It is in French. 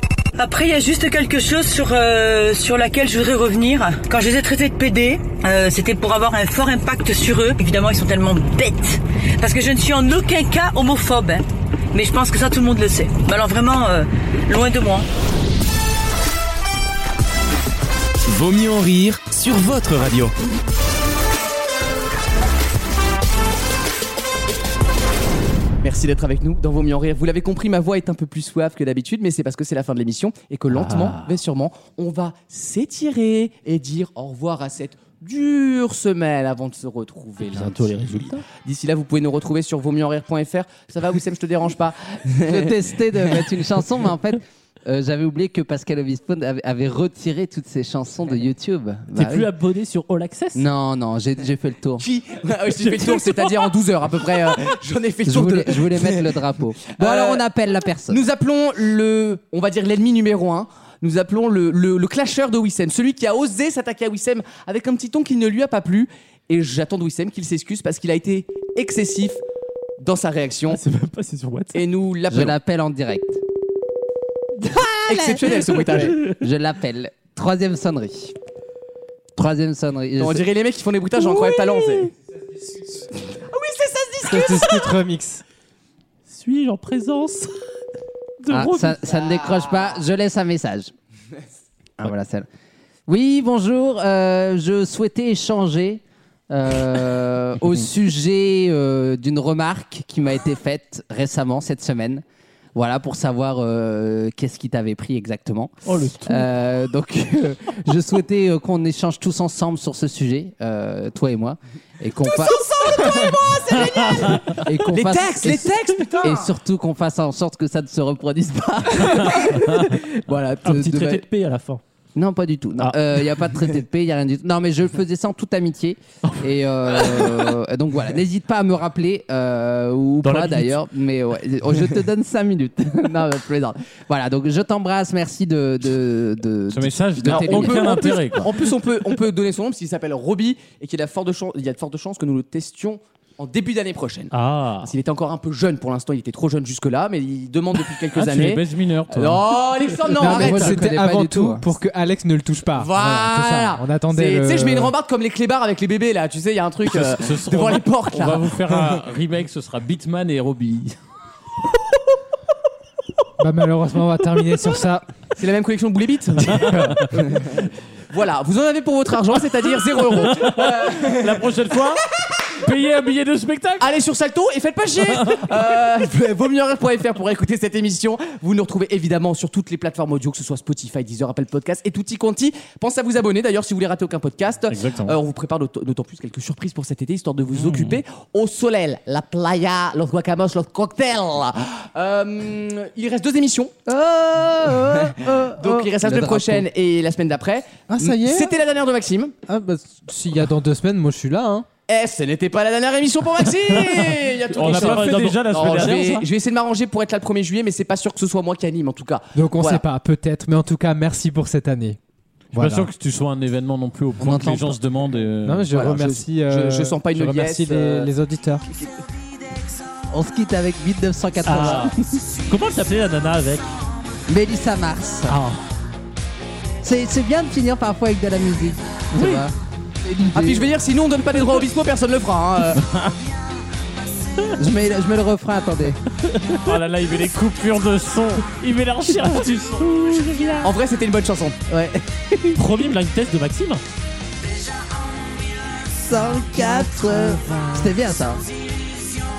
Après, il y a juste quelque chose sur euh, sur laquelle je voudrais revenir. Quand je les ai traités de PD, euh, c'était pour avoir un fort impact sur eux. Évidemment, ils sont tellement bêtes. Parce que je ne suis en aucun cas homophobe. hein. Mais je pense que ça, tout le monde le sait. Mais alors vraiment, euh, loin de moi. Vaut mieux en rire sur votre radio. Merci d'être avec nous dans Vos Mieux en Rire. Vous l'avez compris, ma voix est un peu plus suave que d'habitude, mais c'est parce que c'est la fin de l'émission et que lentement, mais sûrement, on va s'étirer et dire au revoir à cette dure semaine avant de se retrouver Bientôt les lundi. résultats. D'ici là, vous pouvez nous retrouver sur vosmieuxenrire.fr. Ça va, Wissem, je te dérange pas Je testais de mettre une chanson, mais en fait, euh, j'avais oublié que Pascal Obispo avait, avait retiré toutes ses chansons de YouTube. T'es Bah plus oui. abonné sur All Access Non, non, j'ai j'ai fait le tour. Qui Ah oui, J'ai fait le tour, c'est-à-dire en 12 heures à peu près. euh, J'en ai fait le Je tour de- voulais, je voulais mettre le drapeau. Bon, Euh, alors on appelle la personne. Nous appelons le, on va dire l'ennemi numéro un. Nous appelons le, le, le clasheur de Wissem, celui qui a osé s'attaquer à Wissem avec un petit ton qui ne lui a pas plu. Et j'attends de Wissem qu'il s'excuse parce qu'il a été excessif dans sa réaction. Ah, C'est même pas, c'est sur WhatsApp. Et nous Je l'appelons. l'appelle en direct. Exceptionnel ce bruitage. Je l'appelle. Troisième sonnerie. Troisième sonnerie. On dirait les mecs qui font des bruitages en incroyable talent. c'est- Ça se discute remix. Suis-je en présence de Ah, Romy ça, ça ne décroche pas. Je laisse un message. Ah, voilà, celle. Oui, bonjour. euh, je souhaitais échanger euh, au sujet euh, d'une remarque qui m'a été faite récemment cette semaine. Voilà, pour savoir euh, qu'est-ce qui t'avait pris exactement. Oh le tout. Euh, donc, euh, je souhaitais euh, qu'on échange tous ensemble sur ce sujet, euh, toi et moi, et qu'on fasse et qu'on Les fasse- textes, et- les textes, putain. et surtout qu'on fasse en sorte que ça ne se reproduise pas. voilà. Un de- petit de- traité de paix à la fin. Non, pas du tout. Il n'y Ah. a pas de traité de paix, il n'y a rien du tout. Non, mais je faisais ça en toute amitié. Et euh, donc voilà, n'hésite pas à me rappeler, euh, ou Dans la pas minute. d'ailleurs, mais ouais, oh, je te donne 5 minutes. non, mais plaisante. Voilà, donc je t'embrasse, merci de. de, de- Ce message de n'a tes aucun lunettes. intérêt. quoi. En plus, on peut, on peut donner son nom parce qu'il s'appelle Roby et qu'il a fort de chan- il y a de fortes chances que nous le testions en début d'année prochaine. Ah. Parce qu'il était encore un peu jeune pour l'instant, il était trop jeune jusque-là, mais il demande depuis quelques Ah, tu années. es baise mineur, toi. Non, Alexandre, non, Non, mais arrête. moi, je c'était connais pas avant du tout, tout hein. pour que Alex ne le touche pas. c'est Voilà. ça. On attendait. C'est- le- Tu sais, je mets une rambarde comme les clébards avec les bébés là. Tu sais, il y a un truc euh, Ce sera- devant les portes On va là. vous faire un remake, ce sera Bitman et Robbie. Bah, malheureusement, on va terminer sur ça. C'est la même collection de boules et bites. voilà, vous en avez pour votre argent, c'est-à-dire 0 euros. La prochaine fois, payez un billet de spectacle. Allez sur Salto et faites pas chier. Euh, vaut mieux en rire.fr pour écouter cette émission. Vous nous retrouvez évidemment sur toutes les plateformes audio, que ce soit Spotify, Deezer, Apple Podcast et Tutti Conti. Pensez à vous abonner d'ailleurs si vous voulez rater aucun podcast. Exactement. Euh, on vous prépare d'aut- d'autant plus quelques surprises pour cet été, histoire de Hmm. vous occuper au soleil, la playa, los guacamos, los cocktails. Euh, il reste deux émissions. Oh, Donc il reste la Le semaine drapeau. prochaine et la semaine d'après. Ah, ça y est C'était la dernière de Maxime. Ah, bah, s'il y a dans deux semaines, moi je suis là. Hein. Eh, ce n'était pas la dernière émission pour Maxime Il y a tout On qui n'a s'est pas fait d'abord- déjà la Non, semaine je, vais, dernière. je vais essayer de m'arranger pour être là le 1er juillet, mais c'est pas sûr que ce soit moi qui anime en tout cas. Donc on Voilà. sait pas, peut-être. Mais en tout cas, merci pour cette année. Je suis Voilà. pas sûr que tu sois un événement non plus au point que entend les gens se demandent. euh, Non, mais je Voilà, remercie. je- euh, je- je sens pas une Je remercie liesse, euh, les, les auditeurs. On se quitte avec 1980. Ah. Comment elle s'appelait la nana avec Mélissa Mars. Ah. C'est c'est bien de finir parfois avec de la musique. tu Oui. vois. C'est l'idée. Ah, puis je vais dire, si nous on donne pas des droits au bispo, personne le fera. hein. Euh, je, mets, je mets le refrain, attendez. Oh là là, il met les coupures de son. Il met la recherche du son. en vrai, c'était une bonne chanson. Ouais. Premier blind test de Maxime 180. C'était bien ça.